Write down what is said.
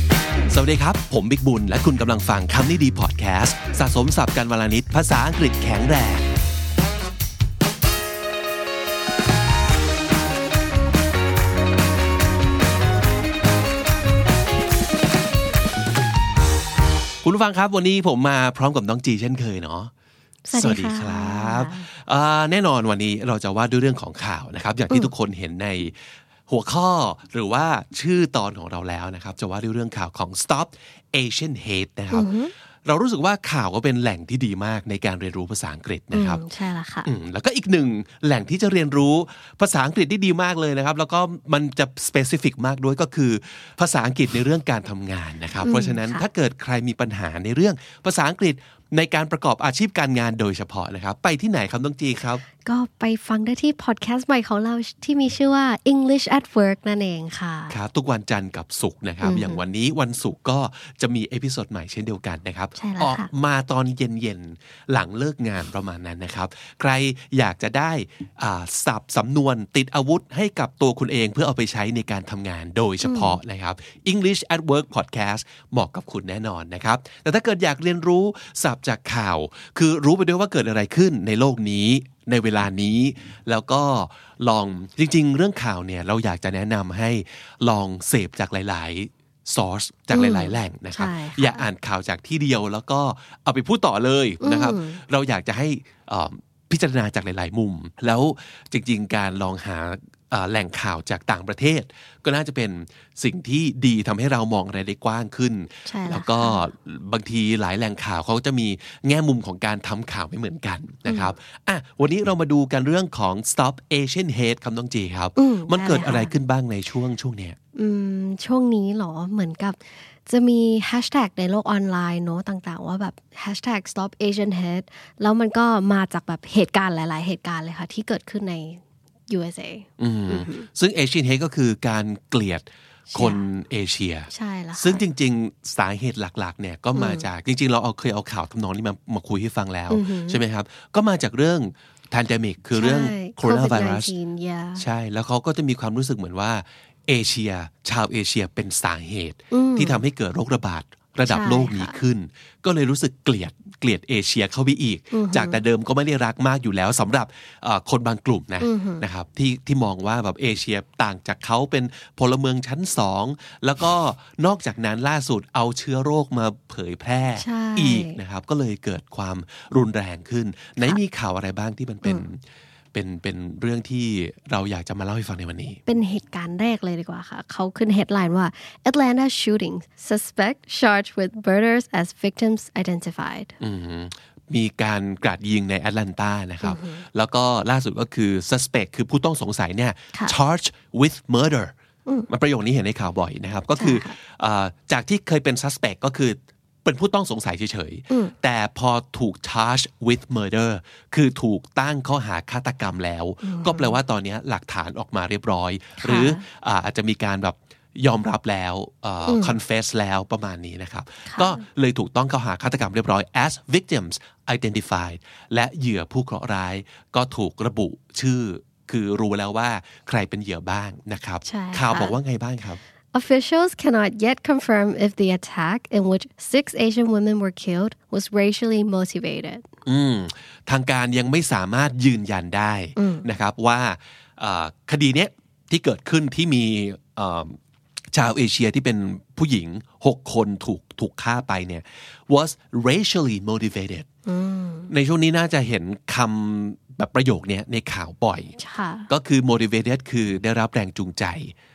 สวัสดีครับ ผมบิ๊กบุญ และคุณกำลังฟังคำนี้ดีพอดแคสต์สะสมสับการวลานิดภาษาอังกฤษแข็งแรง คุณผู้ฟังครับ วันนี้ผมมาพร้อมกับน้องจีเช่นเคยเนาะ สวัสดีค่ะ ครับเอ่อแน่นอนวันนี้เราจะว่าด้วยเรื่องของข่าวนะครับ อย่างที่ทุกคนเห็นในหัวข้อหรือว่าชื่อตอนของเราแล้วนะครับ จะว่าด้วยเรื่องข่าวของ Stop Asian Hate นะครับ เรารู้สึกว่าข่าวก็เป็นแหล่งที่ดีมากในการเรียนรู้ภาษาอังกฤษนะครับ อืมใช่ละค่ะ อืมแล้วก็อีกหนึ่งแหล่งที่จะเรียนรู้ภาษาอังกฤษได้ดีมากเลยนะครับ แล้วก็มันจะ specific มากด้วยก็คือ ภาษาอังกฤษในเรื่องการทำงานนะครับ เพราะฉะนั้น ค่ะ ถ้าเกิดใครมีปัญหาในเรื่องภาษาอังกฤษในการประกอบอาชีพการงานโดยเฉพาะนะครับ ไปที่ไหนครับต้องจีครับ ก็ไปฟังได้ที่พอดแคสต์ใหม่ของเราที่มีชื่อว่า English at Work นั่นเองค่ะ ครับทุกวันจันทร์กับศุกร์นะครับ อย่างวันนี้วันศุกร์ก็จะมีเอพิโซดใหม่เช่นเดียวกันนะครับ ใช่แล้ว อ ค่ะ อกมาตอนเย็นๆ หลังเลิกงานประมาณนั้นนะครับ ใครอยากจะได้อ่าสับสำนวนติดอาวุธให้กับตัวคุณเองเพื่อเอาไปใช้ในการทำงานโดยเฉพาะนะครับ English at Work Podcast เหมาะกับคุณแน่นอนนะครับ แต่ถ้าเกิดอยากเรียนรู้สับจากข่าว คือรู้ไปด้วยว่าเกิดอะไรขึ้นในโลกนี้ ในเวลานี้แล้วก็ลองจริงๆ เรื่องข่าวเนี่ยเราอยากจะแนะนำให้ลองเสพจากหลายๆ source จากหลายๆ แหล่งนะครับ ใช่ค่ะ อย่าอ่านข่าวจากที่เดียวแล้วก็เอาไปพูดต่อเลยนะครับ เราอยากจะให้เอ่อพิจารณาจากหลาย ๆ มุม แล้วจริง ๆ การลองหาเอ่อแหล่งข่าวจากต่างประเทศ ก็น่าจะเป็นสิ่งที่ดีทำให้เรามองอะไรได้กว้างขึ้น ใช่แล้ว แล้วก็บางทีหลายแหล่งข่าวเขาจะมีแง่มุมของการทำข่าวไม่เหมือนกันนะครับอ่ะวันนี้เรามาดูกันเรื่องของ stop Asian hate คำต้องจีครับ อืม มันเกิด ได้เลยค่ะ อะไรขึ้นบ้างในช่วงช่วงเนี้ย อืมช่วงนี้เหรอเหมือนกับจะมีแฮชแท็กในโลกออนไลน์เนอะต่างๆ ว่าแบบ hashtag stop Asian hate แล้วมันก็มาจากแบบเหตุการณ์หลาย ๆ เหตุการณ์เลยค่ะ ที่เกิดขึ้นใน USA อืมซึ่ง Asian hate ก็คือการเกลียดคนเอเชีย ใช่ละค่ะ ซึ่งจริง ๆ สาเหตุหลัก ๆ เนี่ยก็มาจากจริง ๆ เราเอาเคยเอาข่าวทำนองนี้มามาคุยให้ฟังแล้ว ใช่ไหมครับ ก็มาจากเรื่อง pandemic คือเรื่อง ใช่ coronavirus COVID-19 yeah ใช่ แล้วเขาก็จะมีความรู้สึกเหมือนว่าเอเชีย ชาวเอเชียเป็นสาเหตุ ที่ทำให้เกิดโรคระบาดระดับ ใช่ โลกนี้ ค่ะ ขึ้น ก็เลยรู้สึกเกลียดเกลียดเอเชียเข้าไปอีก จากแต่เดิมก็ไม่ได้รักมากอยู่แล้วสำหรับเอ่อคนบางกลุ่มนะนะครับที่ที่มองว่าแบบเอเชียต่างจากเขาเป็นพลเมืองชั้นสองแล้วก็นอกจากนั้นล่าสุดเอาเชื้อโรคมาเผยแพร่ ใช่ อีกนะครับ ก็เลยเกิดความรุนแรงขึ้น ไหนมีข่าวอะไรบ้างที่มันเป็นเป็นเป็นเรื่องที่เราอยากจะมาเล่าให้ฟังในวันนี้ เป็นเหตุการณ์แรกเลยดีกว่าค่ะ เขาขึ้น headline ว่า Atlanta shooting suspect charged with murders as victims identified อืมมีการกราดยิงในแอตแลนตานะครับ แล้วก็ล่าสุดก็คือ suspect คือผู้ต้องสงสัยเนี่ย ค่ะ charge with murder มันประโยคนี้เห็นในข่าวบ่อยนะครับ ก็คือเอ่อจากที่เคยเป็น suspect ก็คือเป็นผู้ต้องสงสัยเฉยๆ แต่พอถูก charge with murder คือถูกตั้งข้อหาฆาตกรรมแล้ว ก็แปลว่าตอนเนี้ยหลักฐานออกมาเรียบร้อย หรืออ่าอาจจะมีการแบบยอมรับแล้วเอ่ออ confess แล้วประมาณนี้นะครับ ก็เลยถูกต้องเข้าหาฆาตกรรมเรียบร้อย as victims identified และเหยื่อผู้เคราะห์ร้ายก็ถูกระบุชื่อ คือรู้แล้วว่าใครเป็นเหยื่อบ้างนะครับ ใช่ค่ะ ข่าวบอกว่าไงบ้างครับ Officials cannot yet confirm if the attack, in which six Asian women were killed, was racially motivated. อืมทางการยังไม่สามารถยืนยันได้นะครับว่าเอ่อคดีเนี้ยที่เกิดขึ้นที่มีเอ่อชาวเอเชียที่เป็นผู้หญิง 6 คนถูกถูกฆ่าไปเนี่ย was racially motivated ในช่วงนี้น่าจะเห็นคำแบบประโยคเนี้ยในข่าวบ่อย ค่ะ ก็คือ motivated คือได้รับแรงจูงใจ